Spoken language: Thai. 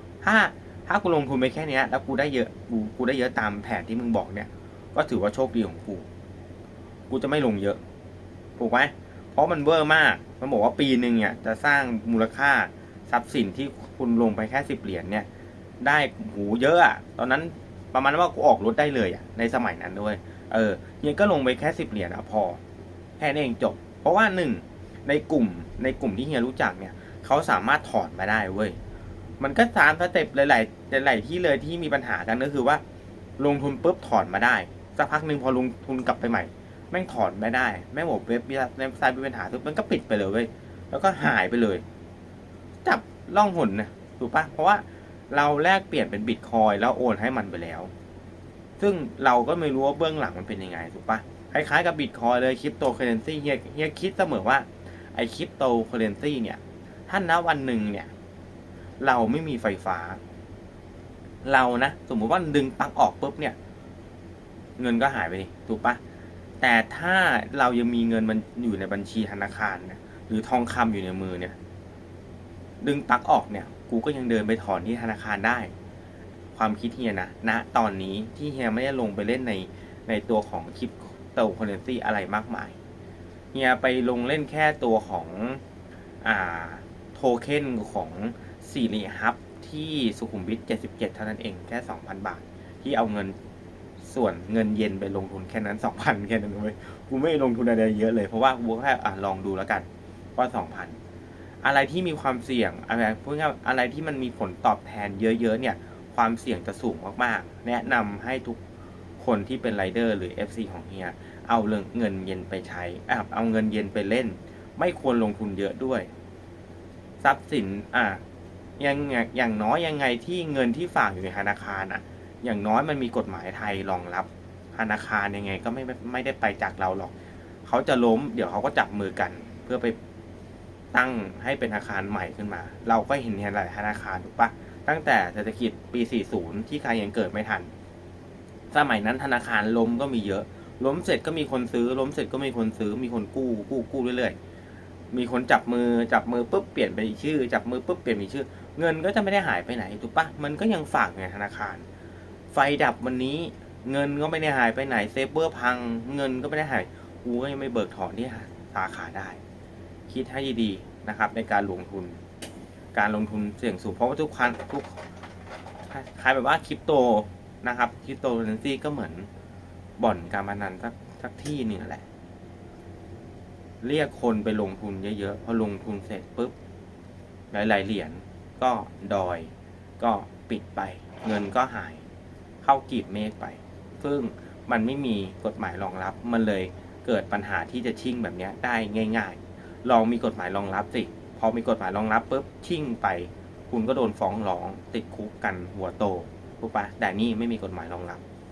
ถ้าถ้ากูลงทุนไปแค่นี้แล้วกูได้เยอะกูกูได้เยอะตามแผนที่มึงบอกเนี่ย ก็ถือว่าโชคดีของกู กูจะไม่ลงเยอะถูกไหมเพราะมันเวอร์มากมันบอกว่าปีหนึ่งเนี่ยจะสร้างมูลค่าทรัพย์สินที่คุณลงไปแค่สิบเหรียญเนี่ย ได้หูเยอะอะตอนนั้นประมาณว่ากูออกรถได้เลยอะในสมัยนั้นด้วย เออเฮียก็ลงไปแค่สิบเหรียญอะพอแค่นั้นเองจบ เพราะว่าหนึ่ง ในกลุ่มในกลุ่มที่เฮียรู้จักเนี่ยเขาสามารถถอนมาได้เว้ยมันก็ตามสเต็ปหลาย ๆ หลาย ๆ ที่เลยที่มีปัญหากันก็คือว่า ลงทุนปุ๊บถอนมาได้สักพักหนึ่งพอลงทุนกลับไปใหม่ แม่งถอนไม่ได้ แม่งบอกเว็บเว็บไซต์มีปัญหาปุ๊บมันก็ปิดไปเลยเว้ยแล้วก็หายไปเลย จับล่องหนนะถูกปะเพราะว่าเราแลกเปลี่ยนเป็นบิตคอยแล้วโอนให้มันไปแล้ว ซึ่งเราก็ไม่รู้ว่าเบื้องหลังมันเป็นยังไงถูกปะคล้าย ๆ กับบิตคอยเลยคริปโตเคอเรนซีเฮียเฮียคิดเสมอว่า ไอคริปโตเคอเรนซีเนี่ย ถ้าณวันหนึ่งเนี่ย เราไม่มีไฟฟ้า เรานะ สมมุติว่าดึงปลั๊กออกปุ๊บเนี่ย เงินก็หายไปดิถูกปะแต่ถ้าเรายังมีเงินมันอยู่ในบัญชีธนาคารเนี่ยหรือทองคำอยู่ในมือเนี่ย ดึงปลั๊กออกเนี่ย กูก็ยังเดินไปถอนที่ธนาคารได้ ความคิดเฮียนะณตอนนี้ที่เฮียไม่ได้ลงไปเล่นในในตัวของคริปโตเคอเรนซีอะไรมากมาย เฮียไปลงเล่นแค่ตัวของอ่าโทเค็นของซีรีฮับที่สุขุมวิท 77 เท่านั้นเองแค่ 2,000 บาท ที่เอาเงินส่วนเงินเย็นไปลงทุนแค่นั้นสองพันแค่นั้นเว้ยกูไม่ลงทุนอะไรเยอะเลย เพราะว่ากูแค่ลองดูแล้วกันว่าสองพันอะไรที่มีความเสี่ยงอะไรพวกนี้ายอะไรที่มันมีผลตอบแทนเยอะๆเนี่ย ความเสี่ยงจะสูงมากๆ แนะนำให้ทุกคนที่เป็นไรเดอร์หรือ FC ของเฮีย เอาเงินเย็นไปใช้อะเอาเงินเย็นไปเล่น ไม่ควรลงทุนเยอะด้วย ทรัพย์สินอะยังอย่างน้อยยังไงที่เงินที่ฝากอยู่ในธนาคารอะ อย่างน้อยมันมีกฎหมายไทยรองรับธนาคารยังไงก็ไม่ไม่ได้ไปจากเราหรอก เขาจะล้ม เดี๋ยวเขาก็จับมือกัน เพื่อไปตั้งให้เป็นอาคารใหม่ขึ้นมา เราก็เห็นเห็นหลายธนาคารถูกปะตั้งแต่เศรษฐกิจปี 40 ที่ใครยังเกิดไม่ทัน สมัยนั้นธนาคารล้มก็มีเยอะ ล้มเสร็จก็มีคนซื้อ ล้มเสร็จก็มีคนซื้อ มีคนกู้ กู้กู้เรื่อยๆ มีคนจับมือ จับมือปุ๊บเปลี่ยนไปอีกชื่อ จับมือปุ๊บเปลี่ยนเป็นอีกชื่อ เงินก็จะไม่ได้หายไปไหนถูกปะมันก็ยังฝากในธนาคาร ไฟดับวันนี้ เงินก็ไม่ได้หายไปไหน เซฟเวอร์พัง เงินก็ไม่ได้หายกูก็ยังไม่เบิกถอนที่สาขาได้ คิดให้ดีๆนะครับ ในการลงทุน การลงทุนเสี่ยงสูงเพราะว่าทุกคันทุกคล้ายแบบว่าคริปโตนะครับ คริปโตเคอเรนซีก็เหมือน บ่อนการพนันสักสักที่หนึ่งแหละ เรียกคนไปลงทุนเยอะๆพอลงทุนเสร็จปุ๊บหลายๆเหรียญก็ดอย ก็ปิดไป เงินก็หาย เข้ากีบเมฆไป ซึ่งมันไม่มีกฎหมายรองรับ มันเลยเกิดปัญหาที่จะชิ่งแบบนี้ได้ง่าย ๆ ลองมีกฎหมายรองรับสิพอมีกฎหมายรองรับปุ๊บชิ่งไป คุณก็โดนฟ้องร้อง ติดคุกกันหัวโตถูกปะแต่นี่ไม่มีกฎหมายรองรับ